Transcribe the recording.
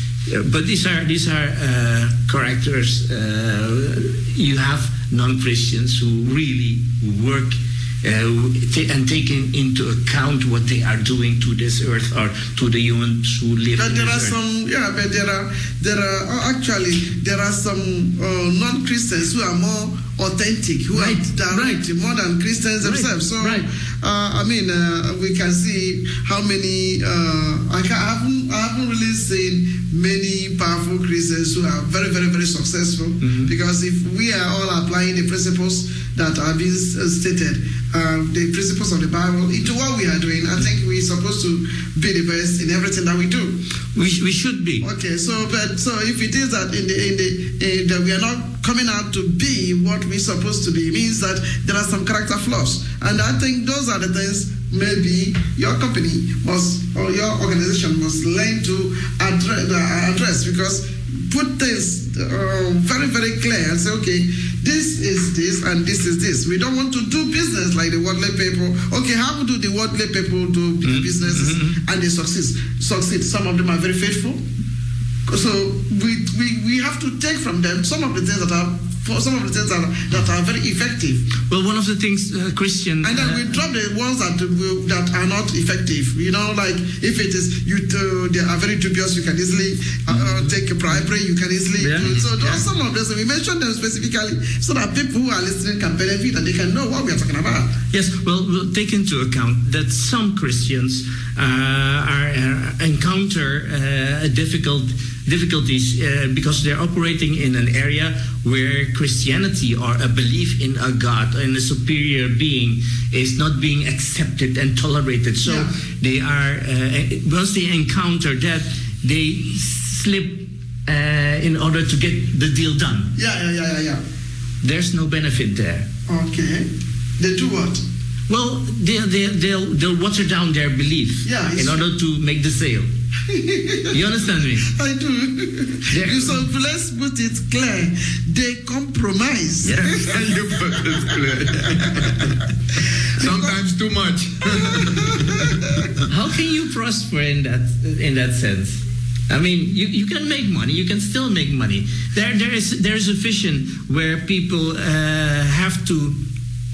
Uh, but these are these are uh, characters. Uh, you have non-Christians who really work and taking into account what they are doing to this earth or to the humans who live But in there are earth. some, yeah, but there are, there are uh, actually there are some uh, non-Christians who are more authentic, who are direct more than Christians Right, themselves. So, right. uh, I mean, uh, we can see how many. Uh, I, I haven't, I haven't really seen many powerful Christians who are very, very, very successful. Because if we are all applying the principles that are being uh, stated, uh, the principles of the Bible into what we are doing, I think we're supposed to be the best in everything that we do. We, we should be. Okay, so but so if it is that in the in the in that we are not coming out to be what we're supposed to be, means that there are some character flaws, and I think those are the things maybe your company must or your organization must learn to address, address because put things uh, very very clear and say okay this is this and this is this. We don't want to do business like the worldly people. Okay how do the worldly people do mm-hmm. businesses mm-hmm. and they succeed? Succeed. Some of them are very faithful. So we, we, we have to take from them some of the things that are for some of the things that are, that are very effective. Well, one of the things uh, Christian And then we drop the ones that will, that are not effective. You know, like if it is you, uh, they are very dubious, you can easily uh, uh, take a bribery. You can easily. Yeah. do- So those Yeah. some of those we mentioned them specifically so that people who are listening can benefit and they can know what we are talking about. Yes, well, we'll take into account that some Christians uh, are, uh, encounter uh, difficult difficulties uh, because they're operating in an area where Christianity or a belief in a God in a superior being is not being accepted and tolerated. So they are uh, once they encounter that, they slip uh, in order to get the deal done. Yeah, yeah, yeah, yeah, yeah. There's no benefit there. Okay. They do what? Well, they, they, they'll, they'll water down their belief Yeah, in order to make the sale. You understand me? I do. You so let's put it clear. They compromise. Yeah. you put it clear. Sometimes too much. How can you prosper in that in that sense? I mean, you, you can make money. You can still make money. There there is there is a vision where people uh, have to